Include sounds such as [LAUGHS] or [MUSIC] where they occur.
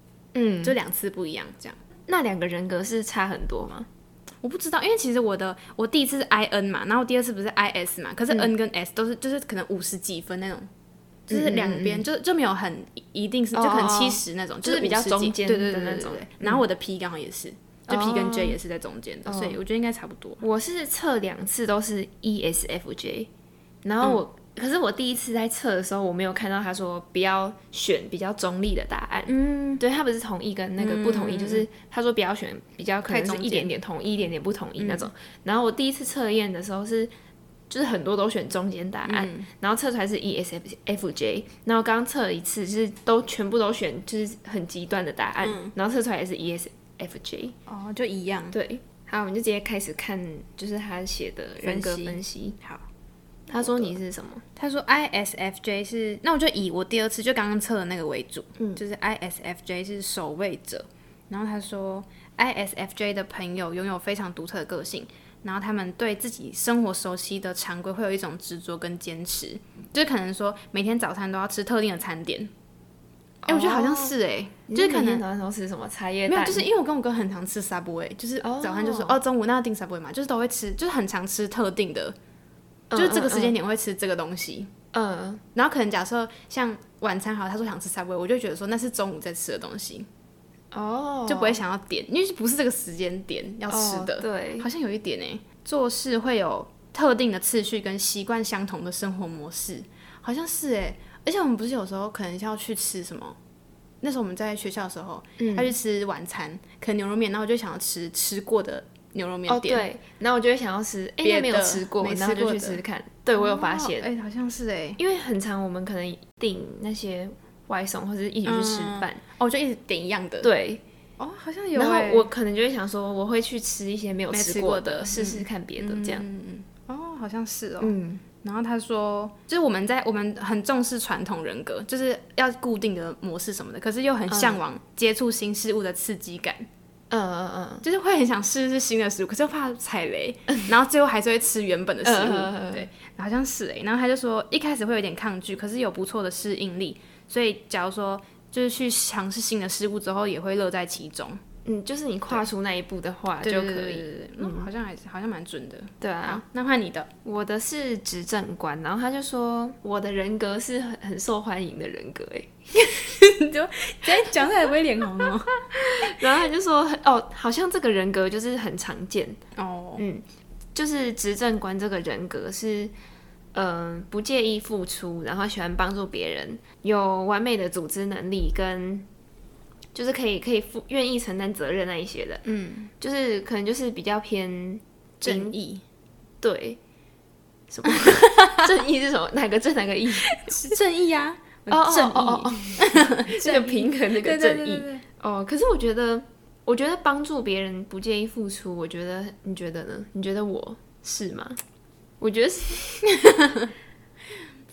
嗯，就两次不一样这样。那两个人格是差很多吗？我不知道，因为其实我的我第一次是 I N 嘛，然后第二次不是 I S 嘛，嗯可是 N 跟 S 都是、就是可能五十几分那种，就是两边、就就没有很一定是、嗯哦就可能七十那种，就是是比较50几中间对对的对对那种嗯哦对对然后我的 P 刚好也是，就 P 跟 J 也是在中间的，所以我觉得应该差不多。我是测两次都是 E ESFJ，然后我、可是我第一次在测的时候，我没有看到他说不要选比较中立的答案。嗯，对他不是同意跟那个不同意，就是他说不要选比较可太能是中一间点点同意，一点点不同意那种。然后我第一次测验的时候是，就是很多都选中间答案，然后测出来是 E ESFJ，然后刚测了一次就是都全部都选就是很极端的答案，然后测出来也是 E ESFJ。哦，就一样。对，好，我们就直接开始看，就是他写的人格分析分析。好，他说你是什么？他说 ISFJ 是，那我就以我第二次就刚刚测的那个为主，嗯就是 ISFJ 是守卫者。然后他说 ISFJ 的朋友拥有非常独特的个性，然后他们对自己生活熟悉的常规会有一种执着跟坚持，就是可能说每天早餐都要吃特定的餐点。哎、我觉得好像是哎、哦你就是可每天能早上都吃什么茶叶没蛋？有，就是因为我跟我哥很常吃 Subway，就是哦早餐就说哦中午那要订 Subway 嘛，就是都会吃，就是很常吃特定的，嗯就是这个时间嗯点会吃这个东西。嗯然后可能假设像晚餐好了，他说想吃 Subway，我就觉得说那是中午在吃的东西，哦，就不会想要点，因为不是这个时间点要吃哦的。对，好像有一点哎，做事会有特定的次序跟习惯相同的生活模式，好像是哎。而且我们不是有时候可能要去吃什么？那时候我们在学校的时候，要去吃晚餐，可能牛肉面，然后我就想要吃吃过的牛肉面哦店。对，然后我就会想要吃，哎、别那没有的吃过，哦没然后吃就过去的吃看。对我有发现，哎、好像是哎，因为很常我们可能订那些外送或者一起去吃嗯饭，哦，我就一直点一样的。对，哦，好像有然哎后我可能就会想说，我会去吃一些没有没吃吃过过的，嗯的试试看别的这样。哦，好像是哦。嗯，然后他说，就是我们在我们很重视传统人格，就是要固定的模式什么的，可是又很向往接触新事物的刺激感，嗯嗯嗯，就是会很想试试新的食物，可是又怕踩 [LAUGHS] 雷，然后最后还是会吃原本的食物。嗯嗯嗯嗯对，好像是哎、然后他就说，一开始会有点抗拒，可是有不错的适应力，所以假如说就是去尝试新的事物之后，也会乐在其中，嗯，就是你跨出那一步的话就对可对对以。对对嗯，好像还是好像蛮准的。对啊好，，那换你 [LAUGHS] 的，我的是执政官，然后他就说我的人格是很很受欢迎的人格，哎，哎，讲起来不会脸红哦。 [LAUGHS] 然后他就说哦，好像这个人格就是很常见， [LAUGHS] 哦，就是执政官这个人格是，嗯、不介意付出，然后喜欢帮助别人，有完美的组织能力跟。就是可以可以负愿意承担责任那一些的，嗯，就是可能就是比较偏正义。对什么 [LAUGHS] 正义是什么哪个正哪个义是正义啊，哦哦正义，哦哦 [LAUGHS] 这个平衡那个对正义对对对对哦，可是我觉得，我觉得帮助别人不介意付出，我觉得你觉得呢？你觉得我是吗？我觉得是 [LAUGHS]